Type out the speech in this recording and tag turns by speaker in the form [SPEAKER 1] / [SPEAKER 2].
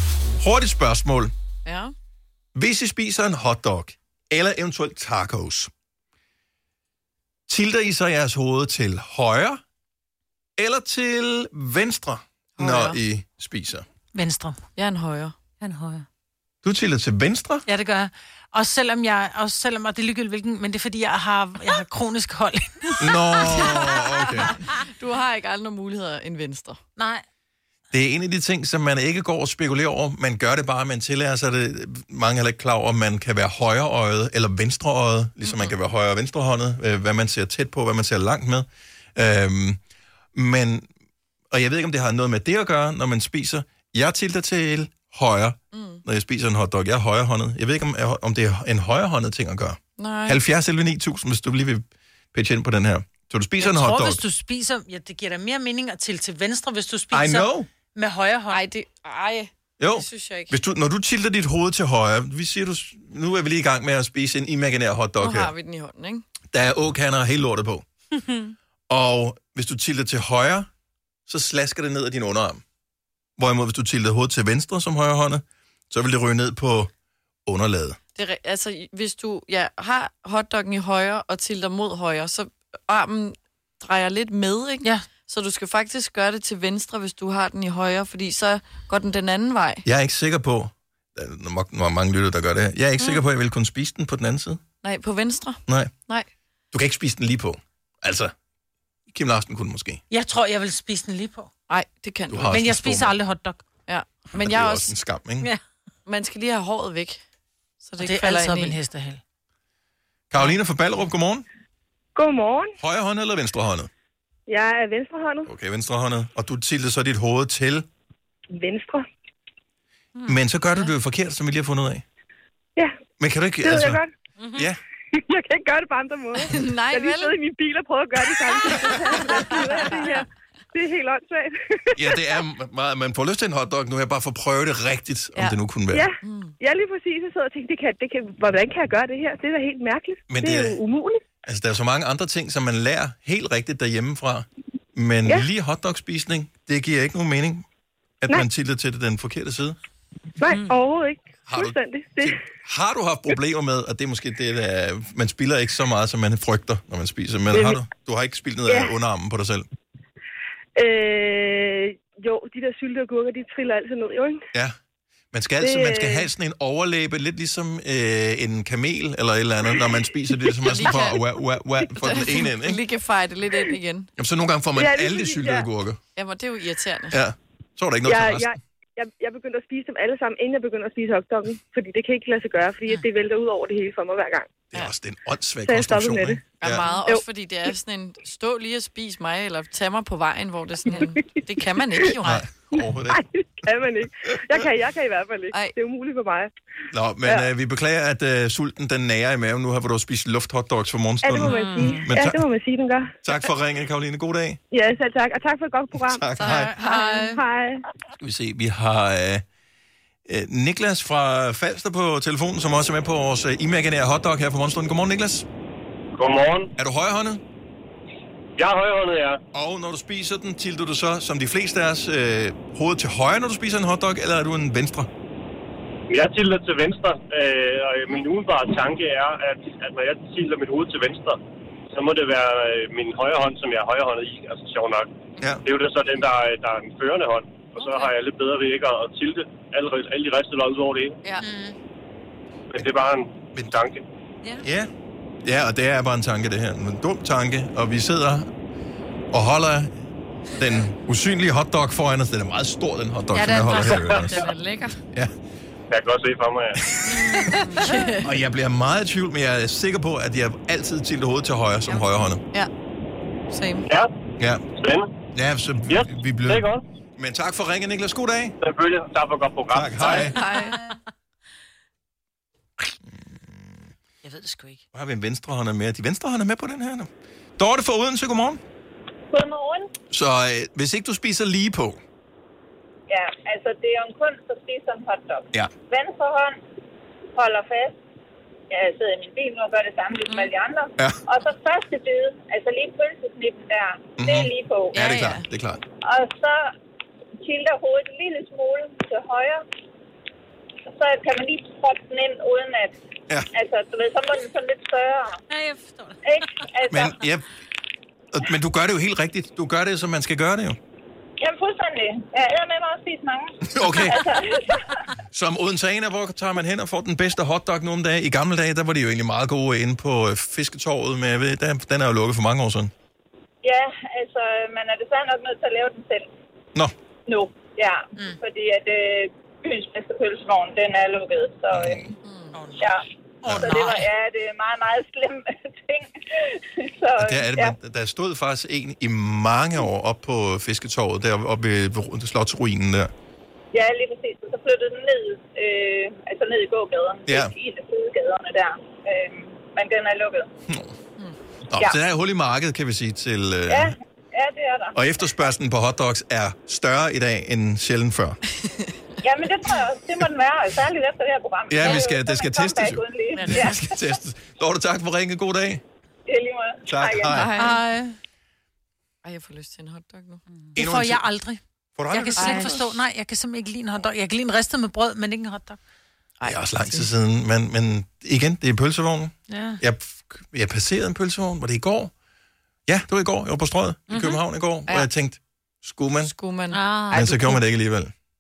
[SPEAKER 1] Hurtigt spørgsmål.
[SPEAKER 2] Ja.
[SPEAKER 1] Hvis I spiser en hotdog, eller eventuelt tacos, tilter I så jeres hoved til højre, eller til venstre, højre. når
[SPEAKER 2] Højre.
[SPEAKER 1] I spiser?
[SPEAKER 3] Venstre.
[SPEAKER 2] Jeg er en højre.
[SPEAKER 3] Han højre.
[SPEAKER 1] Du tilter til venstre?
[SPEAKER 3] Ja, det gør jeg. Også selvom jeg, også selvom, og det er ligegyldigt hvilken, men det er fordi, jeg har, jeg har kronisk hold.
[SPEAKER 1] Nå, okay.
[SPEAKER 2] Du har ikke andre muligheder end venstre.
[SPEAKER 3] Nej.
[SPEAKER 1] Det er en af de ting, som man ikke går og spekulerer over. Man gør det bare, man tillærer sig det. Mange er heller ikke klar over, om man kan være højreøjet eller venstreøjet, ligesom man kan være højre- og venstrehåndet, øh, hvad man ser tæt på, hvad man ser langt med. Øhm, men, og jeg ved ikke, om det har noget med det at gøre, når man spiser. Jeg tilter til højre, mm. når jeg spiser en hotdog. Jeg er højrehåndet. Jeg ved ikke, om, om det er en højrehåndet ting at gøre.
[SPEAKER 2] Nej.
[SPEAKER 1] 70 11 9000, hvis du lige vil pitche ind på den her. Så du spiser
[SPEAKER 3] Jeg
[SPEAKER 1] en
[SPEAKER 3] tror,
[SPEAKER 1] hotdog.
[SPEAKER 3] hvis du spiser... Ja, det giver dig mere mening at til til venstre, hvis du
[SPEAKER 1] I
[SPEAKER 3] spiser
[SPEAKER 1] know.
[SPEAKER 3] med højre hånd.
[SPEAKER 2] Ej, det... Ej.
[SPEAKER 1] Jo.
[SPEAKER 2] Det synes jeg ikke.
[SPEAKER 1] Hvis du, når du tilter dit hoved til højre, vi siger, du, s- nu er vi lige i gang med at spise en imaginær hotdog
[SPEAKER 2] Nu har
[SPEAKER 1] her.
[SPEAKER 2] vi den i hånden, ikke?
[SPEAKER 1] Der er åkander og hele lortet på. og hvis du tilter til højre, så slasker det ned ad din underarm. Hvorimod hvis du tilter hovedet til venstre som højre hånd, så vil det ryge ned på underlaget.
[SPEAKER 2] Det er, ri- altså, hvis du ja, har hotdoggen i højre og tilter mod højre, så armen drejer lidt med, ikke?
[SPEAKER 3] Ja.
[SPEAKER 2] Så du skal faktisk gøre det til venstre, hvis du har den i højre, fordi så går den den anden vej.
[SPEAKER 1] Jeg er ikke sikker på, der er nok- nok mange lytter, der gør det her. Jeg er ikke mm. sikker på, at jeg vil kunne spise den på den anden side.
[SPEAKER 2] Nej, på venstre.
[SPEAKER 1] Nej.
[SPEAKER 2] Nej.
[SPEAKER 1] Du kan ikke spise den lige på. Altså, Kim Larsen kunne måske.
[SPEAKER 3] Jeg tror, jeg vil spise den lige på.
[SPEAKER 2] Nej, det kan du.
[SPEAKER 1] Du
[SPEAKER 2] du.
[SPEAKER 1] har også
[SPEAKER 3] Men
[SPEAKER 1] en
[SPEAKER 3] jeg
[SPEAKER 1] stor
[SPEAKER 3] spiser
[SPEAKER 1] mund.
[SPEAKER 3] aldrig hotdog.
[SPEAKER 2] Ja. Men
[SPEAKER 1] Det er
[SPEAKER 2] jeg
[SPEAKER 1] jo
[SPEAKER 2] er
[SPEAKER 1] også en
[SPEAKER 2] også...
[SPEAKER 1] skam, ikke?
[SPEAKER 3] Ja.
[SPEAKER 2] Man skal lige have håret væk, så det, altså
[SPEAKER 3] Det,
[SPEAKER 2] ikke
[SPEAKER 3] det er
[SPEAKER 2] falder
[SPEAKER 3] altid op
[SPEAKER 2] ind
[SPEAKER 3] en
[SPEAKER 2] i.
[SPEAKER 3] hestehal.
[SPEAKER 1] Karolina fra Ballerup, godmorgen.
[SPEAKER 4] Godmorgen.
[SPEAKER 1] Højre hånd eller venstre hånd?
[SPEAKER 4] Jeg er venstrehåndet.
[SPEAKER 1] Okay, venstre hånd. Og du tilter så dit hoved til.
[SPEAKER 4] Venstre.
[SPEAKER 1] Mm. Men så gør du det jo forkert, som vi lige har fundet ud af.
[SPEAKER 4] Ja,
[SPEAKER 1] Men kan du ikke... altså,
[SPEAKER 4] det ved jeg godt.
[SPEAKER 1] Ja,
[SPEAKER 4] Jeg kan ikke gøre det på andre måder.
[SPEAKER 2] Nej,
[SPEAKER 4] Jeg har lige
[SPEAKER 2] vel?
[SPEAKER 4] siddet i min bil og prøvet at gøre det samme. så jeg fandt ud af, at Det, her, det er helt åndssvagt.
[SPEAKER 1] ja, det er meget... Man får lyst til en hotdog nu, jeg bare for at prøve det rigtigt, om
[SPEAKER 2] Ja.
[SPEAKER 1] det nu kunne være.
[SPEAKER 4] ja, jeg lige præcis. Jeg sidder og tænkte, det kan, det kan, hvordan kan jeg gøre det her? Det er da helt mærkeligt.
[SPEAKER 1] Men
[SPEAKER 4] Men det, det er
[SPEAKER 1] det
[SPEAKER 4] jo
[SPEAKER 1] er-
[SPEAKER 4] umuligt.
[SPEAKER 1] Altså, der er så mange andre ting, som man lærer helt rigtigt derhjemmefra. Men ja.
[SPEAKER 4] Ja.
[SPEAKER 1] lige hotdogspisning, det giver ikke nogen mening, at Nej.
[SPEAKER 4] Nej.
[SPEAKER 1] man tilter til det den forkerte side.
[SPEAKER 4] Nej, overhovedet ikke.
[SPEAKER 1] Mm. Har du-
[SPEAKER 4] Fuldstændig. Det,
[SPEAKER 1] Har du haft problemer med, at det er måske det, der er, man spiller ikke så meget, som man frygter, når man spiser, men
[SPEAKER 4] Det-
[SPEAKER 1] har du, du har ikke spildt ned af
[SPEAKER 4] Ja.
[SPEAKER 1] underarmen på dig selv?
[SPEAKER 4] øh, jo, de der syltede agurker, de triller altid ned, jo ikke?
[SPEAKER 1] Ja. Man skal, altid,
[SPEAKER 4] Det-
[SPEAKER 1] man skal have sådan en overlæbe, lidt ligesom øh, en kamel eller et eller andet, når man spiser det, som er sådan for, wa, wa, wa, for den ene ende. Ikke?
[SPEAKER 2] Lige kan feje det lidt ind igen.
[SPEAKER 1] Jamen, så nogle gange får man
[SPEAKER 4] Ja,
[SPEAKER 1] ja,
[SPEAKER 4] lige
[SPEAKER 1] alle de
[SPEAKER 4] præcis,
[SPEAKER 1] syltede
[SPEAKER 4] ja.
[SPEAKER 1] agurker.
[SPEAKER 2] Jamen, det er jo irriterende.
[SPEAKER 1] Ja. Så er der ikke noget
[SPEAKER 4] Jeg,
[SPEAKER 1] til resten.
[SPEAKER 4] jeg, jeg, jeg begyndte at spise dem alle sammen, inden jeg begyndte at spise hotdoggen. Fordi det kan ikke lade sig gøre, fordi at det vælter ud over det hele for mig hver gang.
[SPEAKER 1] Det er også den åndssvage
[SPEAKER 4] Så jeg stoppede
[SPEAKER 1] konstruktion,
[SPEAKER 4] med
[SPEAKER 1] ikke?
[SPEAKER 4] det.
[SPEAKER 2] Ja.
[SPEAKER 1] Ja.
[SPEAKER 2] meget.
[SPEAKER 4] Jo.
[SPEAKER 2] Også fordi det er sådan en, stå lige og spis mig, eller tag mig på vejen, hvor det er sådan en, det kan man ikke jo.
[SPEAKER 1] Nej, overhovedet
[SPEAKER 4] Nej,
[SPEAKER 1] ikke.
[SPEAKER 4] det kan man ikke. Jeg kan, jeg kan i hvert fald ikke.
[SPEAKER 2] Ej.
[SPEAKER 4] Ej. Det er umuligt for mig.
[SPEAKER 1] Nå, men
[SPEAKER 4] Ja.
[SPEAKER 1] øh, vi beklager, at øh, sulten den nærer i maven nu her, hvor du har spist lufthotdogs for
[SPEAKER 4] Ja, det
[SPEAKER 1] morgenstunden.
[SPEAKER 4] må man sige.
[SPEAKER 1] Men
[SPEAKER 4] Ja,
[SPEAKER 1] tak-
[SPEAKER 4] det må man sige, den gør.
[SPEAKER 1] Tak for ringen, Karoline. God dag.
[SPEAKER 4] Ja, selv tak. Og tak for et godt program.
[SPEAKER 1] Tak. Hej.
[SPEAKER 2] Hej.
[SPEAKER 4] Hej.
[SPEAKER 1] Skal vi se, vi har øh, øh, Niklas fra Falster på telefonen, som også er med på vores øh, imaginære hotdog her for morgenstunden. Godmorgen, Niklas.
[SPEAKER 5] Godmorgen.
[SPEAKER 1] Er du højrehåndet?
[SPEAKER 5] Jeg er højhåndet, ja.
[SPEAKER 1] Og når du spiser den, tilter du så, som de fleste af os, øh, hovedet til højre, når du spiser en hotdog, eller er du en venstre?
[SPEAKER 5] Jeg tilter til venstre, øh, og min umiddelbare tanke er, at, at når jeg tilter mit hoved til venstre, så må det være øh, min højre hånd, som jeg er højrehåndet i, altså sjov nok.
[SPEAKER 1] Ja.
[SPEAKER 5] Det er jo det så den, der, er- der er min førende hånd, og så har jeg lidt bedre ved ikke at at tilte alle, alle de ristede lod ud over det hele.
[SPEAKER 2] Ja.
[SPEAKER 5] Men det er bare en
[SPEAKER 1] Men-
[SPEAKER 5] tanke.
[SPEAKER 1] Ja. Ja, og det er bare en tanke, det her. En dum tanke, og vi sidder og holder den usynlige hotdog foran os. Den er meget stor, den hotdog,
[SPEAKER 2] Ja,
[SPEAKER 1] som
[SPEAKER 2] den
[SPEAKER 1] jeg
[SPEAKER 2] er
[SPEAKER 1] holder her.
[SPEAKER 2] meget
[SPEAKER 1] foran os.
[SPEAKER 2] Den er lækker.
[SPEAKER 1] Ja.
[SPEAKER 5] Jeg kan godt se for mig, ja.
[SPEAKER 1] Og jeg bliver meget i tvivl, men jeg er sikker på, at jeg altid tilter hovedet til højre som højrehåndet.
[SPEAKER 2] Ja. Same.
[SPEAKER 5] Ja,
[SPEAKER 1] Ja,
[SPEAKER 5] spændende.
[SPEAKER 1] ja så vi,
[SPEAKER 5] Ja,
[SPEAKER 1] vi
[SPEAKER 5] det
[SPEAKER 1] bliver...
[SPEAKER 5] er godt.
[SPEAKER 1] Men tak for ringen, Niklas. God dag.
[SPEAKER 5] Selvfølgelig. Tak for et godt program.
[SPEAKER 1] Tak, hej.
[SPEAKER 2] Hej.
[SPEAKER 3] Jeg ved det sgu ikke.
[SPEAKER 1] Nu har vi en venstrehånd med. De venstrehånd er med på den her nu. Dorte fra Odense, godmorgen.
[SPEAKER 6] Godmorgen.
[SPEAKER 1] Så øh, hvis ikke du spiser lige på...
[SPEAKER 6] Ja, altså det er jo en kunst at spise en hotdog.
[SPEAKER 1] Ja.
[SPEAKER 6] Venstre hånd holder fast. Ja, jeg sidder i min bil nu og gør det samme ligesom
[SPEAKER 2] Mm.
[SPEAKER 6] alle de andre.
[SPEAKER 1] Ja.
[SPEAKER 6] Og så første bid,
[SPEAKER 1] Mhm.
[SPEAKER 6] altså lige pølsesnippen der, mm-hmm. det er lige på.
[SPEAKER 1] Ja, det er
[SPEAKER 2] Ja, ja.
[SPEAKER 1] klart. Det er klart.
[SPEAKER 6] Og så tilter hovedet en lille smule til højre, og så kan man lige proppe den ind, uden at...
[SPEAKER 1] Ja.
[SPEAKER 6] Altså, du ved, så må den sådan lidt større,
[SPEAKER 3] Ja, jeg forstår det.
[SPEAKER 6] ikke? Altså,
[SPEAKER 1] Men, ja, og- men du gør det jo helt rigtigt. Du gør det, som man skal gøre det jo.
[SPEAKER 6] Jamen, fuldstændig. Jeg er med mig også spist mange.
[SPEAKER 1] Okay. Som Odenseaner, hvor tager man hen og får den bedste hotdog nogle dage? I gamle dage, der var de jo egentlig meget gode inde på øh, fisketorvet, men jeg ved, der, den er jo lukket for mange år siden.
[SPEAKER 6] Ja, altså, man er desværre nok nødt til at lave den selv
[SPEAKER 1] Nå,
[SPEAKER 6] nu. Ja, mm. fordi at øh, byens bedste pølsevogn, den er lukket. Så,
[SPEAKER 1] Mm.
[SPEAKER 6] øh, ja.
[SPEAKER 3] Åh,
[SPEAKER 6] så det var ja, det er meget, meget slem ting. så,
[SPEAKER 1] der, er det,
[SPEAKER 6] ja.
[SPEAKER 1] man, der stod faktisk en i mange år op på fisketorvet, der oppe ved ved slotsruinen der.
[SPEAKER 6] ja, lige præcis. Og så flyttede den ned, øh, altså ned i gågaden.
[SPEAKER 1] Ja.
[SPEAKER 6] I en af sidegaderne der. Øh, men den er lukket.
[SPEAKER 1] Nå, ja.
[SPEAKER 6] Ja.
[SPEAKER 1] så der er hul i markedet, kan vi sige, til... Øh,
[SPEAKER 6] Ja, ja det er der.
[SPEAKER 1] Og efterspørgselen på hotdogs er større i dag end sjældent før.
[SPEAKER 6] Ja, men det tror jeg også. Det må den være, og særligt efter det her program.
[SPEAKER 1] Ja,
[SPEAKER 6] Det er
[SPEAKER 1] vi
[SPEAKER 6] jo
[SPEAKER 1] skal- det
[SPEAKER 6] sådan
[SPEAKER 1] skal
[SPEAKER 6] et comeback
[SPEAKER 1] testes jo.
[SPEAKER 6] uden lige.
[SPEAKER 1] Ja.
[SPEAKER 6] Ja,
[SPEAKER 1] Det skal testes. Dorte, tak for ringen. God dag.
[SPEAKER 6] det er lige meget.
[SPEAKER 1] Tak,
[SPEAKER 6] Hej igen.
[SPEAKER 1] hej.
[SPEAKER 2] Ej.
[SPEAKER 3] Ej,
[SPEAKER 2] Ej, jeg får lyst til en hotdog nu.
[SPEAKER 3] det
[SPEAKER 1] Endnu
[SPEAKER 3] får
[SPEAKER 1] en
[SPEAKER 3] jeg
[SPEAKER 1] tid.
[SPEAKER 3] aldrig.
[SPEAKER 1] Får du
[SPEAKER 3] Jeg kan
[SPEAKER 1] aldrig?
[SPEAKER 3] slet ikke
[SPEAKER 2] Ej.
[SPEAKER 3] forstå. Nej, jeg kan simpelthen ikke lide en hotdog. Jeg kan lide en ristet med brød, men ikke en hotdog.
[SPEAKER 2] Ej,
[SPEAKER 1] Det er også lang tid siden, men, men igen, det er pølsevognen.
[SPEAKER 3] Ja.
[SPEAKER 1] Jeg, jeg passerede en pølsevogn, var det i går? Ja, det var i går. Jeg var på strøget mm-hmm. i København i går, ja. og
[SPEAKER 2] Ja.
[SPEAKER 1] jeg tænkte, skulle man?
[SPEAKER 2] Skulle man...
[SPEAKER 3] Ah.
[SPEAKER 1] Men så gjorde man det ikke alligevel.